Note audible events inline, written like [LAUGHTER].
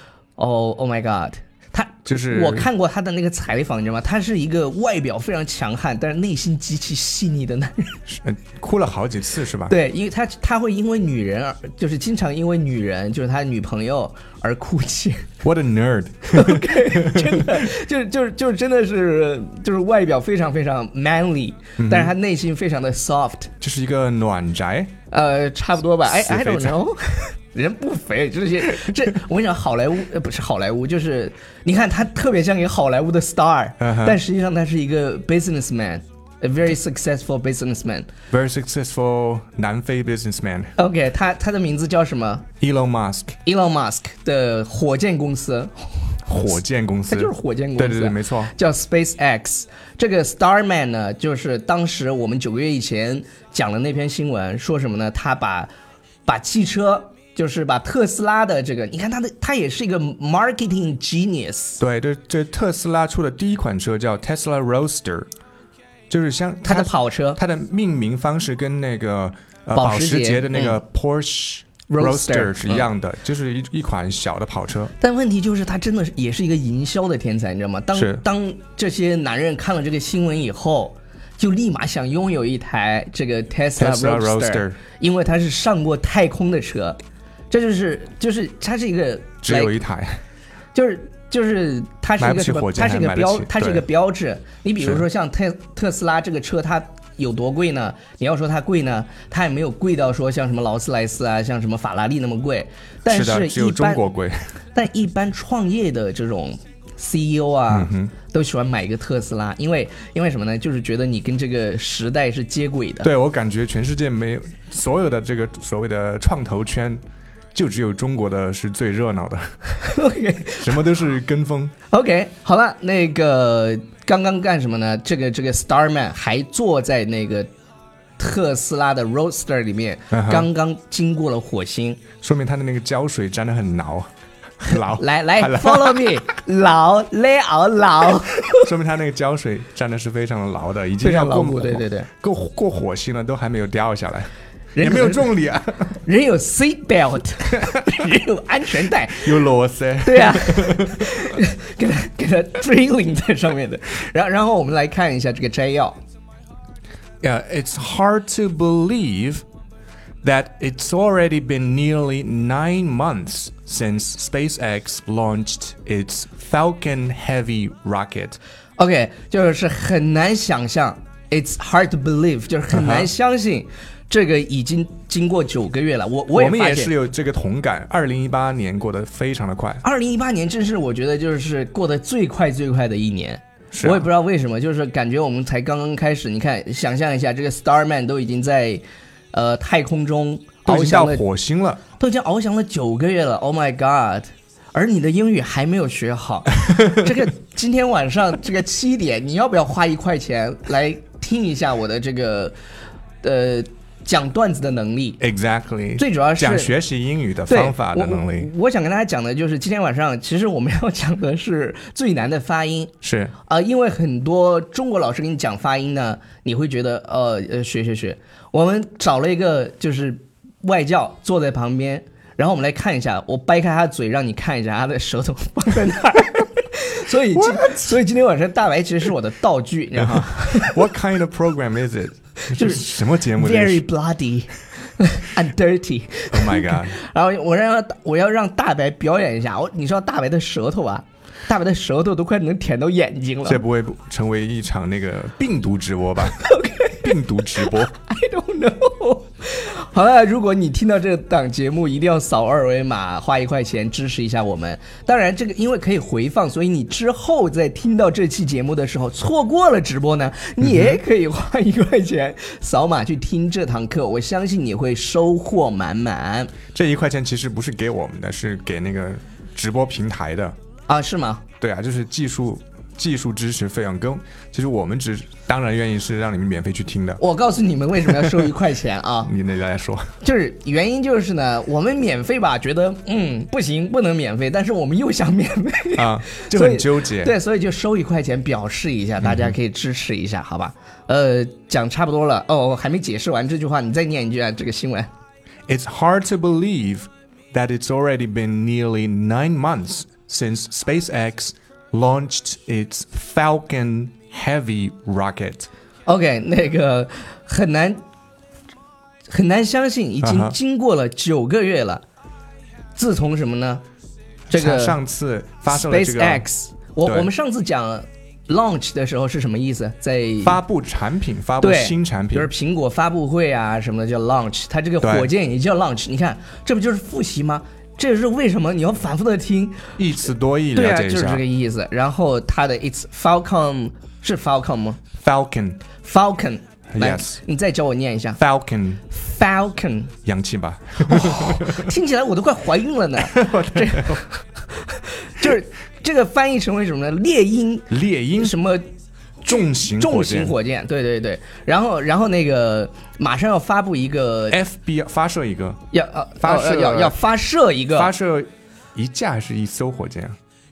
哦，Oh my God，他就是我看过他的那个采访，你知道吗？他是一个外表非常强悍，但是内心极其细腻的男人。 [LAUGHS] 呃哭了好几次是吧？对，因为他他会因为女人而，就是经常因为女人，就是他女朋友而哭泣。 [LAUGHS] ，What a nerd！ OK，真 [LAUGHS] 的就是就是就是真的是就是外表非常非常 manly，但是嗯他内心非常的 soft。就是一个暖宅，呃，差不多吧。哎死，I 肥 don't 宅 know，人 [LAUGHS] 不肥，这些 [LAUGHS] 这我跟你讲，好莱坞呃不是好莱坞，就是你看他特别像一个好莱坞的 star，、嗯哼但实际上他是一个 businessman。A very successful businessman。 very successful 南非 businessman OK，他他的名字叫什么 Elon Musk， ？Elon Musk 的火箭公司，火箭公司，它就是火箭公司啊对对对，没错。叫 SpaceX。这个 Starman 呢，就是当时我们九个月以前讲的那篇新闻，说什么呢？他把把汽车，就是把特斯拉的这个，你看他的，他也是一个 marketing genius。对，这这特斯拉出的第一款车叫 Tesla Roadster，就是像他的它跑车它的命名方式跟那个、呃、保保时时捷嗯捷的那个 Porsche Roadster，嗯 Roadster 是一样的，就是一一款小的跑车。但问题就是，他真的是也是一个营销的天才，你知道吗？当是当这些男人看了这个新闻以后，就立马想拥有一台这个 Tesla Tesla Roadster， Roadster 因为它是上过太空的车。这就是就是它是一个只有一台，就是就是它是一买不个起什么？火箭它是一个还买得标起，它是一个对标志。你比如是说像特特斯拉这个车，它有多贵呢？你要说它贵呢，它也没有贵到说像什么劳斯莱斯啊，像什么法拉利那么贵。但的，只 [LAUGHS] 有一中般国贵。但一般创业的这种 CEO 啊，嗯都喜欢买一个特斯拉，因为因为什么呢？就是觉得你跟这个时代是接轨的。对我感觉全世界没有所有的这个所谓的创投圈，就只有中国的是最热闹的， [LAUGHS] OK 什么都是跟风。 OK，好了，那个刚刚干什么呢？这个这个 Starman 还坐在那个特斯拉的 Roadster 里面，嗯哼刚刚经过了火星。说明他的那个胶水粘得很牢，牢，来来好了，follow [LAUGHS] me，老累熬老，说明他那个胶水粘的是非常牢的，已经非要常牢过固。对对对，过过火星了，都还没有掉下来，人也可没有能重力啊，人有 seat [LAUGHS] belt，人 [LAUGHS] 有安全带，有螺丝。对 [LAUGHS] 啊，给他给他追铃在上面的。然后然后我们来看一下这个摘要。 Yeah, it's hard to believe that it's already been nearly nine months since SpaceX launched its Falcon Heavy rocket. OK，就是很难想象，It's hard to believe，就是很难相信，这个已经经过九个月了。我我我们发也是现，有这个同感，二零一八年过得非常的快。二零一八年真是我觉得就是过得最快最快的一年。是啊我也不知道为什么，就是感觉我们才刚刚开始。你看，想象一下，这个 Starman 都已经在，呃，太空中都翱已经翔到了，火星了，都已经翱翔了九个月了。Oh my god！而你的英语还没有学 [LAUGHS] 好，这个今天晚上这个七点，你要不要花一块钱来听一下我的这个呃讲段子的能力？ Exactly，最主要是讲学习英语的对方法的能力我我。我想跟大家讲的就是，今天晚上其实我们要讲的是最难的发音。是啊，因为很多中国老师给你讲发音呢，你会觉得呃呃学学学。我们找了一个就是外教坐在旁边，然后我们来看一下，我掰开他的嘴让你看一下他的舌头放在哪儿。 [LAUGHS] 所以今所以今天晚上大白其实是我的道具， [LAUGHS] 你知道吗 What kind of program is it？就这是是什么节目这？Very 是 bloody [LAUGHS] and dirty。 ？Oh my god！然后我让他我要让大白表演一下，我你知道大白的舌头啊，大白的舌头都快能舔到眼睛了这。不会成为一场那个病毒直播吧病毒直播。 I don't know。好 [LAUGHS] 了，如果你听到这档节目，一定要扫二维码，花一块钱支持一下我们。当然，这个因为可以回放，所以你之后在听到这期节目的时候，错过了直播呢，你也可以花一块钱扫码去听这堂课。我相信你会收获满满这一块钱其实不是给我们的，是给那个直播平台的。啊，是吗？对啊，就是技术技术支持费用跟其实我们只当然愿意是让你们免费去听的。，我告诉你们为什么要收一块钱啊你那来说，就是原因就是呢，我们免费吧，觉得嗯不行，不能免费，但是我们又想免费啊 [LAUGHS] 就所以很纠结对，所以就收一块钱表示一下，大家可以支持一下，好吧？呃，讲差不多了，哦，我还没解释完这句话，你再念一句啊，这个新闻。 It's hard to believe that it's already been nearly nine months since SpaceX launched its Falcon Heavy rocket. OK，那个很难很难相信，已啊哈经经过了九个月了，自从什么呢？这个上次发售了这个 SpaceX，我对我们上次讲 launch 的时候是什么意思？在发布产品、发布对新产品就是，苹果发布会啊什么的叫 launch，它这个对火箭也叫 launch，你看这不就是复习吗？这也是为什么你要反复的听，一词多义，对了啊，解就一是这下个。意思。然后它的 It's Falcon 是 Falcon 吗 Falcon ？Falcon，来 Yes 你再教我念一下 Falcon Falcon，洋气吧？听起来我都快怀孕了 [LAUGHS] 呢。这就是这个翻译成为什么呢？猎鹰猎鹰什么重型重火型箭火箭？对对对。然后然后那个马上要发布一个 FB 发射一个，要呃哦发要射要要发射一个发射一架还是一艘火箭啊？